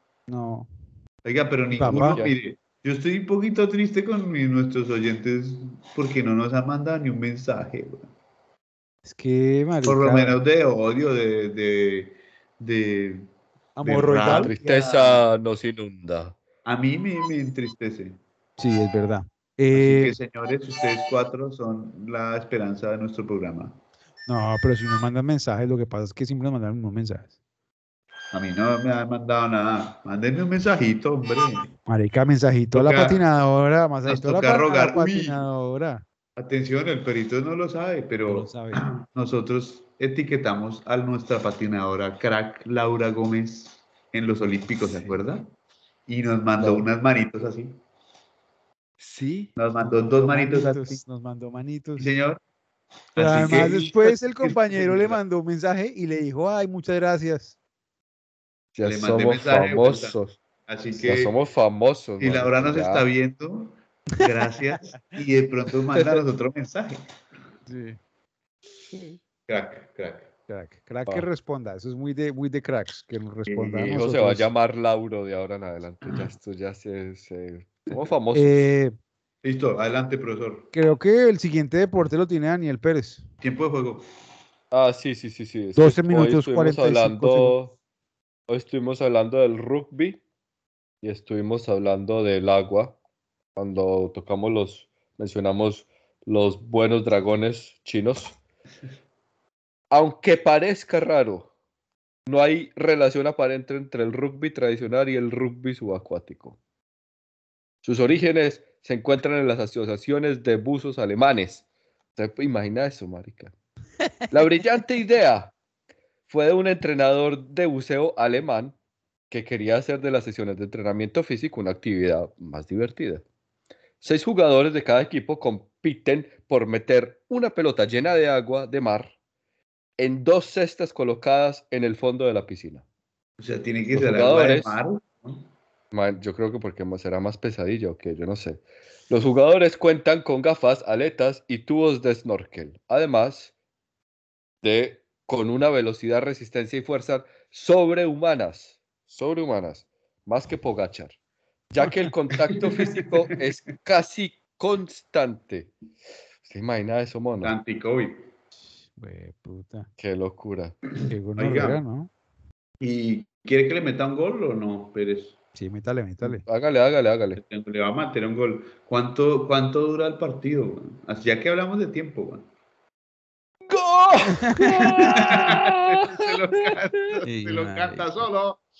No. Oiga, pero Papá. ninguno, mire, yo estoy un poquito triste con mi- nuestros oyentes porque no nos han mandado ni un mensaje, güey. Es que, por lo marica, menos de odio, de, de, de- amorroidal. La rabia. tristeza nos inunda. A mí me, me entristece. Sí, es verdad. Así Eh, que, señores, ustedes cuatro son la esperanza de nuestro programa. No, pero si nos mandan mensajes, lo que pasa es que siempre nos mandan unos mensajes. A mí no me han mandado nada. Mándenme un mensajito, hombre. Marica, mensajito a la Toca- patinadora, mensajito a la, toca pa- a la rogar, uy. patinadora. Atención, el perito no lo sabe, pero No lo sabe. nosotros etiquetamos a nuestra patinadora crack Laura Gómez en los Olímpicos, ¿se acuerda? Y nos mandó Claro. unas manitos así. Sí. Nos mandó dos manitos así. Manitos, Nos mandó manitos. Sí, señor. Pero Así además, que- después el compañero le señora. mandó un mensaje y le dijo, ay, muchas gracias. Ya Le mandé somos mensaje, famosos. Así Ya que somos famosos. si Laura nos marica, ya. está viendo, gracias. y de pronto mándanos otro mensaje. Sí. Crack, crack. Crack, crack que Ah. responda. Eso es muy de, muy de cracks, que nos responda. a Mi hijo se va a nosotros. llamar Lauro de ahora en adelante. Ah. Ya esto ya se. se... Somos famosos. Eh, Listo, adelante, profesor. creo que el siguiente deporte lo tiene Daniel Pérez. Tiempo de juego. Ah, sí, sí, sí, sí. es 12 que minutos, 45 hablando, hoy estuvimos hablando del rugby y estuvimos hablando del agua. Cuando tocamos los, mencionamos los buenos dragones chinos. Aunque parezca raro, no hay relación aparente entre el rugby tradicional y el rugby subacuático. Sus orígenes se encuentran en las asociaciones de buzos alemanes. ¿Te imagina eso, marica? La brillante idea fue de un entrenador de buceo alemán que quería hacer de las sesiones de entrenamiento físico una actividad más divertida. Seis jugadores de cada equipo compiten por meter una pelota llena de agua de mar en dos cestas colocadas en el fondo de la piscina. O sea, tiene que Los ser agua de jugadores. mar. Ma- Yo creo que porque ma- será más pesadillo que yo no sé. Los jugadores cuentan con gafas, aletas y tubos de snorkel. Además de con una velocidad, resistencia y fuerza sobrehumanas, sobrehumanas, más que Pogachar, ya que el contacto físico es casi constante. ¿Se imagina eso, mono? Anti-COVID. Güey, puta. Qué locura. Qué gonorrea, ¿no? ¿Y quiere que le meta un gol o no, Pérez? Sí, métale, métale. Hágale, hágale, hágale. Le va a meter un gol. ¿Cuánto, cuánto dura el partido? weón? Así ya que hablamos de tiempo, weón. Se lo canta, Sí, se lo marica. canta solo.